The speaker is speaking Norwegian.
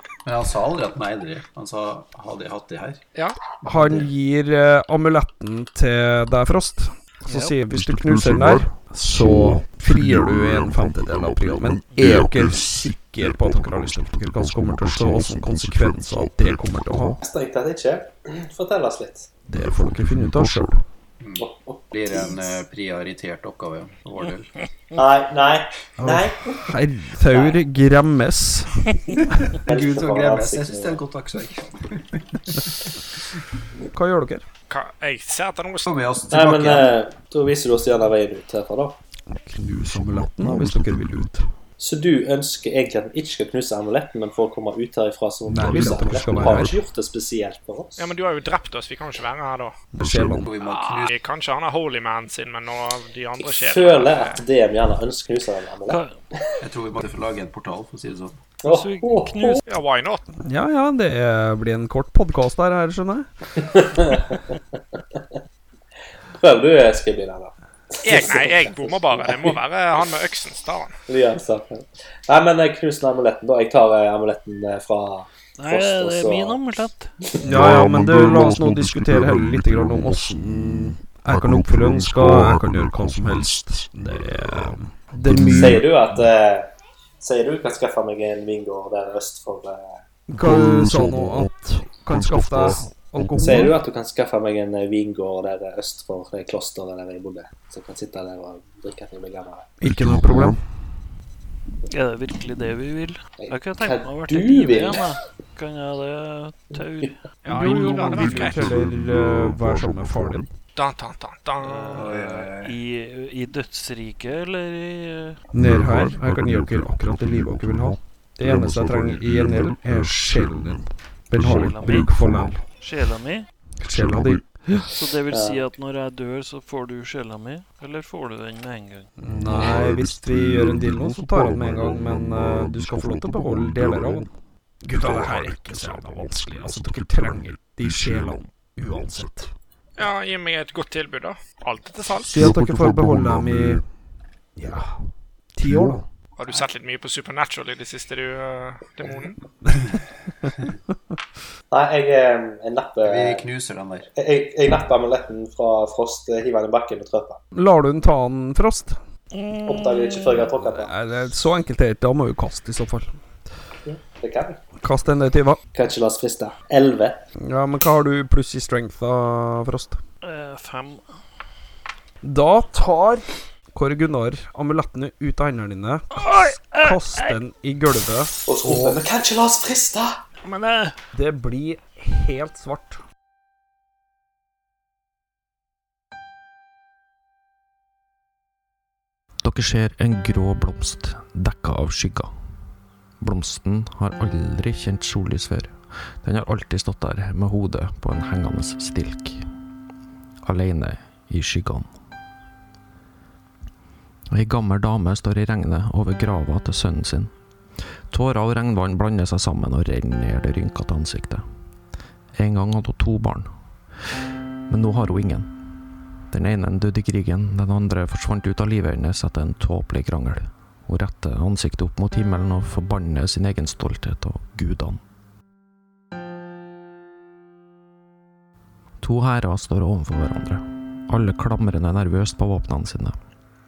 Men han sa aldri at nei, dere. Han sa hadde jeg hatt det her? Ja. Han gir eh, amuletten til deg, Frost. Så sier hvis du knuser den der, så frigjør du en femtedel av privat. Men er dere sikre på at dere har lyst til at dere kanskje kommer til å se hvilke konsekvenser at det kommer til å ha? Strengt tatt ikke. Fortell oss litt. Det får dere finne ut av sjøl. Blir en eh, prioritert oppgave for vår del. Mm. Nei, nei, nei. Herrtaur gremmes. Gud så gremmes. Jeg syns det er et godt aksept. Hva gjør dere? Hva, jeg ser etter noe Så med oss Nei, tilbake. men eh, da viser du oss gjerne veien ut herfra, da. Knus amuletten da, hvis dere vil ut. Så du ønsker egentlig at den ikke skal knuse amuletten, men for å komme ut herifra så må Nei, den vi vil knuse at den skal amuletten? være Har her. ikke gjort det spesielt for oss? Ja, men du har jo drept oss, vi kan jo ikke være her da. Sjelene. Og vi må knuse Nei, kanskje han er holy man sin, men nå de andre Jeg sjelene føler at DM gjerne ønsker å knuse den Hva, amuletten. Jeg tror vi måtte få lage en portal, for å si det sånn. Åh, vi åh, åh. Ja, why not? Ja ja, det eh, blir en kort podkast her, her, skjønner jeg. Prøv du, Skriblin, eller? Jeg, nei, jeg bommer bare. Det må være han med øksen, tar han. Vi gjør saken. Nei, men eh, knus den amuletten, da. Jeg tar eh, amuletten eh, fra nei, det altså. er min omelett. Ja, ja, men det, la oss nå diskutere heller litt grann om åssen jeg kan oppfylle ønsker, jeg kan gjøre hva som helst. Det er, det er mye Sier du at eh, Sier du kan skaffe meg en vingård der øst for eh, Hva sa nå sånn at kan skaffe deg Sier alkohol? du at du kan skaffe meg en eh, vingård der øst for eh, klosteret der jeg bodde? Så jeg kan sitte der og drikke til jeg blir gammel? Ikke noe problem. Er det virkelig det vi vil? Jeg kunne tenkt meg Hva å være du livet vil? igjen, jeg. Kan jeg det, Taur? Ja, Jo, jo, jo, det hadde vi vært vil greit. heller eh, være sammen med faren din. Dan, dan, dan, dan. I, I dødsriket, eller i eh, Ned her. Jeg kan gi dere akkurat det livet dere vil ha. Det eneste jeg trenger i en del, er sjelen din. Den har vi bruk for meg. sjela mi? Sjela di. Så det vil si at når jeg dør, så får du sjela mi? Eller får du den med en gang? Nei, hvis vi gjør en deal nå, så tar han med en gang, men eh, du skal få lov til å beholde deler av den. Gutta, det her er ikke så jævla vanskelig. Altså, dere trenger de sjelene uansett. Ja, gi meg et godt tilbud, da. Alt er til salgs. Si at dere får beholde dem i ja, ti år, da. Har du sett litt mye på Supernatural i det siste, du, eh, demonen? Nei, jeg, eh, jeg napper Vi jeg, knuser den der. jeg, jeg napper amuletten fra Frost, eh, hiver den i bakken og trør på den. Lar du den ta den, Frost? Oppdager det ikke før jeg har tråkka på den. Nei, det er Eh, så enkelt er det ikke. Da må du kaste, i så fall. Det kan jeg. Kast den der tyva. Kan ikke la oss friste. Elleve. Ja, men hva har du pluss i strength, da, Frost? Eh, fem. Da tar Kåre Gunnar amulettene ut av hendene dine, eh, kaster den i gulvet Og skopen. Men kan ikke la oss friste! Men jeg Det blir helt svart. Dere ser en grå blomst dekka av skygger. Blomsten har aldri kjent sollys før. Den har alltid stått der med hodet på en hengende stilk. Alene i skyggene. Ei gammel dame står i regnet over grava til sønnen sin. Tårer og regnvann blander seg sammen og renner ned det rynkete ansiktet. En gang hadde hun to barn, men nå har hun ingen. Den ene døde i krigen, den andre forsvant ut av livet hennes etter en tåpelig krangel. Hun retter ansiktet opp mot himmelen og forbanner sin egen stolthet og gudene. To hærer står overfor hverandre, alle klamrende nervøst på våpnene sine.